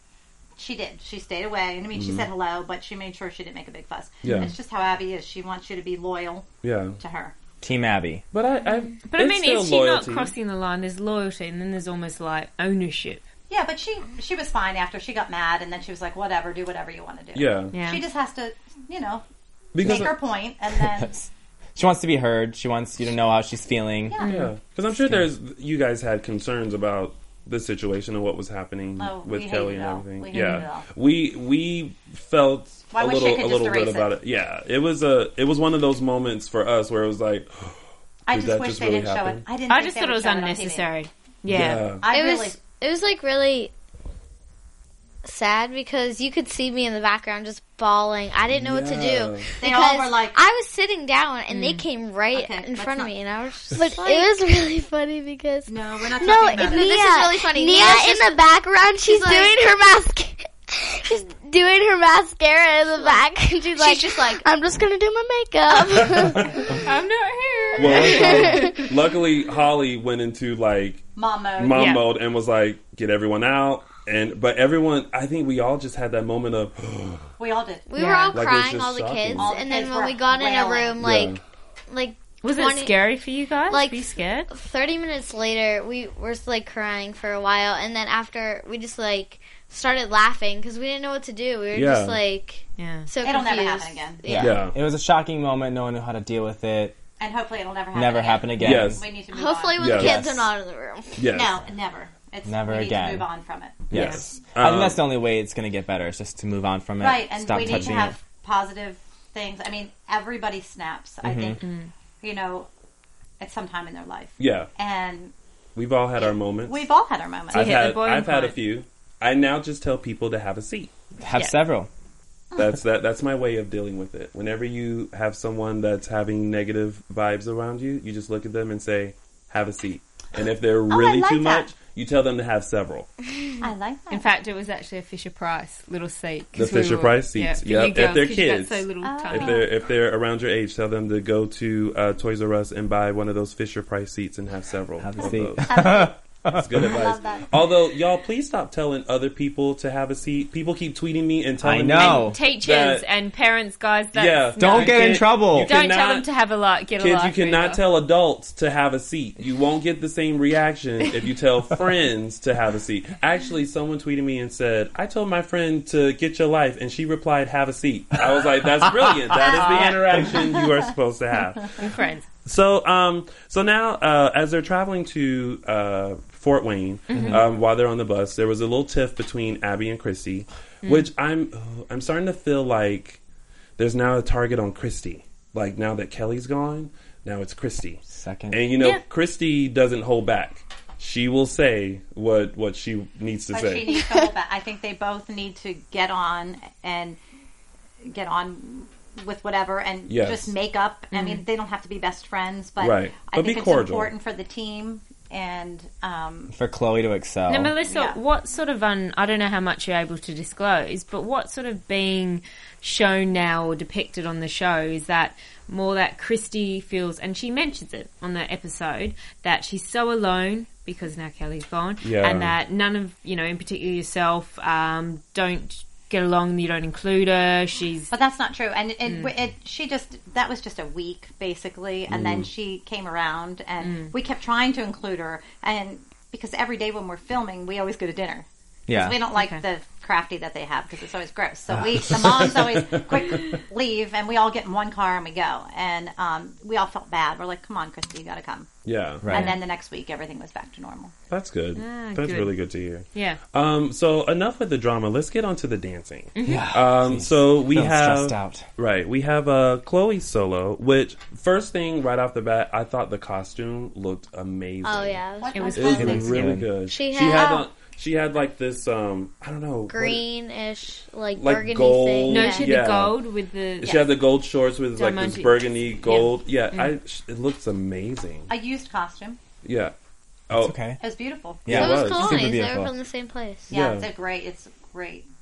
she did. She stayed away. And I mean, she Mhm. said hello, but she made sure she didn't make a big fuss. Yeah. It's just how Abby is. She wants you to be loyal Yeah. to her. Team Abby. But I, I But I It's mean, still is she loyalty. not crossing the line? There's loyalty, and then there's almost like ownership. Yeah, but she she was fine after she got mad, and then she was like, "Whatever, do whatever you want to do." Yeah. Yeah. She just has to, you know, Because- make her point, and then she wants to be heard. She wants you to know how she's feeling. Yeah. Mm-hmm. Yeah, because I'm sure there's you guys had concerns about the situation and what was happening Oh, we with hated Kelly it and all. everything. We hated it yeah, all. we we felt Well, I a wish I little could a just little bit erase about it. it. Yeah, it was a it was one of those moments for us where it was like, I just did that wish just they really didn't happen? show it. I didn't. I think just they thought it would was show on TV. unnecessary. Yeah. I it really. was it was like really sad because you could see me in the background just bawling. I didn't know what to Yeah. do. They all because were like- I was sitting down and they came right in front of me and I was just But like- it was really funny because no, we're not no. talking about it- it. Nia, This is really funny. Nia Nia's in just- the background, she's, like- doing her mascara. she's doing her mascara in the back, and she's like, just like, "I'm just gonna do my makeup." I'm not here. well, um, luckily Holly went into like Mom mode. mom Oh, Yeah. mode and was like, get everyone out. And but everyone, I think we all just had that moment of We all did. We were all Like, it was crying, just all the shocking. kids, All the and then kids when were we got in a wailing. room, like, Yeah. like Was it 20 scary for you guys? Like- Were you scared? Thirty minutes later, we were like crying for a while, and then after we just like started laughing because we didn't know what to do. We were Yeah. just like, yeah, so It'll never confused. happen again. Yeah. It was a shocking moment. No one knew how to deal with it. And hopefully, it'll never happen. Never again. happen again. Yes. We need to move Hopefully, on. when the Yes. kids are not in the room. Yes. No, never. It's, Never we again. Need to move on from it. Yes. I Um, think that's the only way it's going to get better. It's just to move on from it. Right, and Stop we need to touching have it. positive things. I mean, everybody snaps. I Mhm. think Mm. you know at some time in their life. Yeah. and We've all had our moments. We've all had our moments. I've You hit the had, boiling I've had a point. few. I now just tell people to have a seat. Have several. That's that. That's my way of dealing with it. Whenever you have someone that's having negative vibes around you, you just look at them and say, "Have a seat." And if they're I really like too that. much, you tell them to have several. I like that. In fact, it was actually a Fisher Price little seat. The 'cause we Fisher were- Price seats. Yeah, Yeah, for you girls, if they're 'cause you got kids, so little if Oh. tiny. they're if they're around your age, tell them to go to uh, Toys R Us and buy one of those Fisher Price seats and have several. Have a seat. That's good I advice. love that. Although, y'all, please stop telling other people to have a seat. People keep tweeting me and telling I know. me And teachers that- and parents, guys. That's, yeah, Don't get in trouble. You Don't tell cannot- them to have a lot. Get a Kids, lot. you cannot tell adults to have a seat. You won't get the same reaction if you tell friends to have a seat. Actually, someone tweeted me and said, I told my friend to get your life, and she replied, have a seat. I was like, that's brilliant. That is the interaction you are supposed to have. We're friends. So, um, so now uh, as they're traveling to uh, Fort Wayne, Mhm. um, while they're on the bus, there was a little tiff between Abby and Christy, Mm. which I'm oh, I'm starting to feel like there's now a target on Christy. Like now that Kelly's gone, now it's Christy. Second, and you know Yeah. Christy doesn't hold back. She will say what what she needs to But say. she needs to hold back. I think they both need to get on and get on with whatever and Yes. just make up. I Mm-hmm. mean, they don't have to be best friends, but Right. I But think be it's cordial. important for the team. And um, for Chloe to excel. Now, Melissa, what sort of un, I don't know how much you're able to disclose, but what sort of being shown now or depicted on the show is that more that Christy feels, and she mentions it on the episode, that she's so alone because now Kelly's gone, Yeah. and that none of you know, in particular yourself, um, don't get along. You don't include her. She's but that's not true. And it, Mm. it, she just that was just a week basically, and then Mm. she came around, and Mm. we kept trying to include her, and because every day when we're filming, we always go to dinner. 'Cause Yeah. we don't like the crafty that they have because it's always gross. So Ah. we, the moms always quick leave, and we all get in one car and we go. And um, we all felt bad. We're like, "Come on, Christy, you got to come." Yeah. And then the next week, everything was back to normal. That's good. Ah, That's good. really good to hear. Yeah. Um. So enough with the drama. Let's get on to the dancing. Mm-hmm. Mhm. Yeah, Um. So we Feeling have stressed out. right. We have uh, Chloe solo. Which first thing right off the bat, I thought the costume looked amazing. Oh, yeah, it was It was it fantastic. was really Thanksgiving. good. She she had- had on- she had like this um I don't know what- greenish, like, like burgundy gold. thing. No, she had the yeah. gold with the- She Yes. had the gold shorts with like this Diamante. burgundy gold. Mm. Yeah, Mm-hmm. I sh it looks amazing. A used costume. Yeah. Oh, okay. It was beautiful. Yeah, it was. colonies. They were from the same place. Yeah, Yeah. it's a great. It's great.